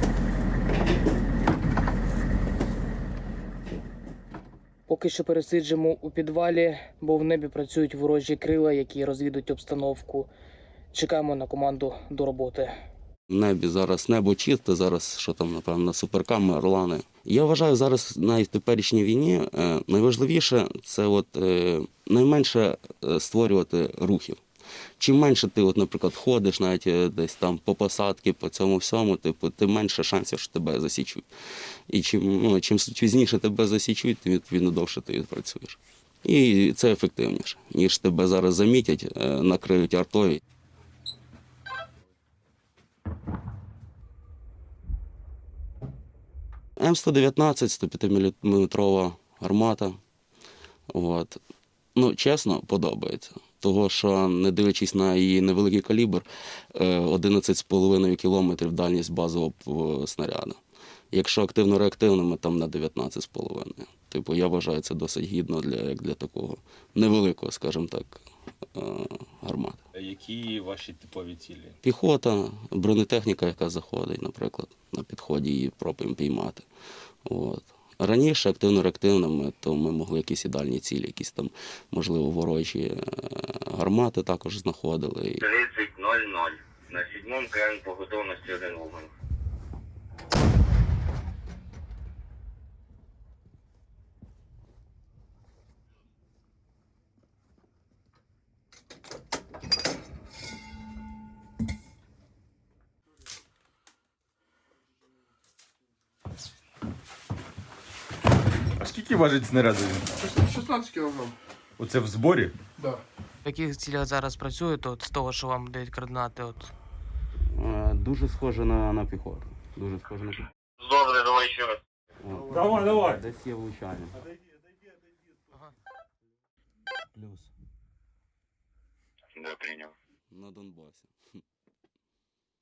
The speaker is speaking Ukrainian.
Поки що пересиджимо у підвалі, бо в небі працюють ворожі крила, які розвідують обстановку. Чекаємо на команду до роботи. В небі зараз небо чисте, зараз що там, напевно, суперками, орлани. Я вважаю, зараз в теперішній війні е, найважливіше це от, е, найменше е, створювати рухів. Чим менше ти, от, наприклад, ходиш навіть десь там по посадці, по цьому всьому, типу, тим менше шансів, що тебе засічуть. І чим, ну, чим пізніше тебе засічуть, тим відповідно довше ти відпрацюєш. І це ефективніше, ніж тебе зараз замітять, накриють артою. М119 105-мм гармата. От. Ну, чесно, подобається. Того, що, не дивлячись на її невеликий калібр, е, 11,5 кілометрів дальність базового снаряду. Якщо активно-реактивними, там на 19,5. Типу, я вважаю, це досить гідно для, як для такого невеликого, скажімо так, е, гармати. Які ваші типові цілі? Піхота, бронетехніка, яка заходить, наприклад, на підході її пробуємо піймати. От. Раніше активно-реактивними, то ми могли якісь і цілі, якісь там, можливо, ворожі е, гармати також знаходили. 30.00. На сьомому КН по готовності один вогонь. Скільки важить снаряд? 16 кілограм. Оце в зборі? Да. В яких цілях зараз працюєте, от з того, що вам дають координати? От Е, Дуже схоже на, на піхоту. Дуже схоже на піхоту. Добре, давай ще раз. О, Давай, давай. Десь є влучання. Ага. Плюс. Да, прийняв. На Донбасі.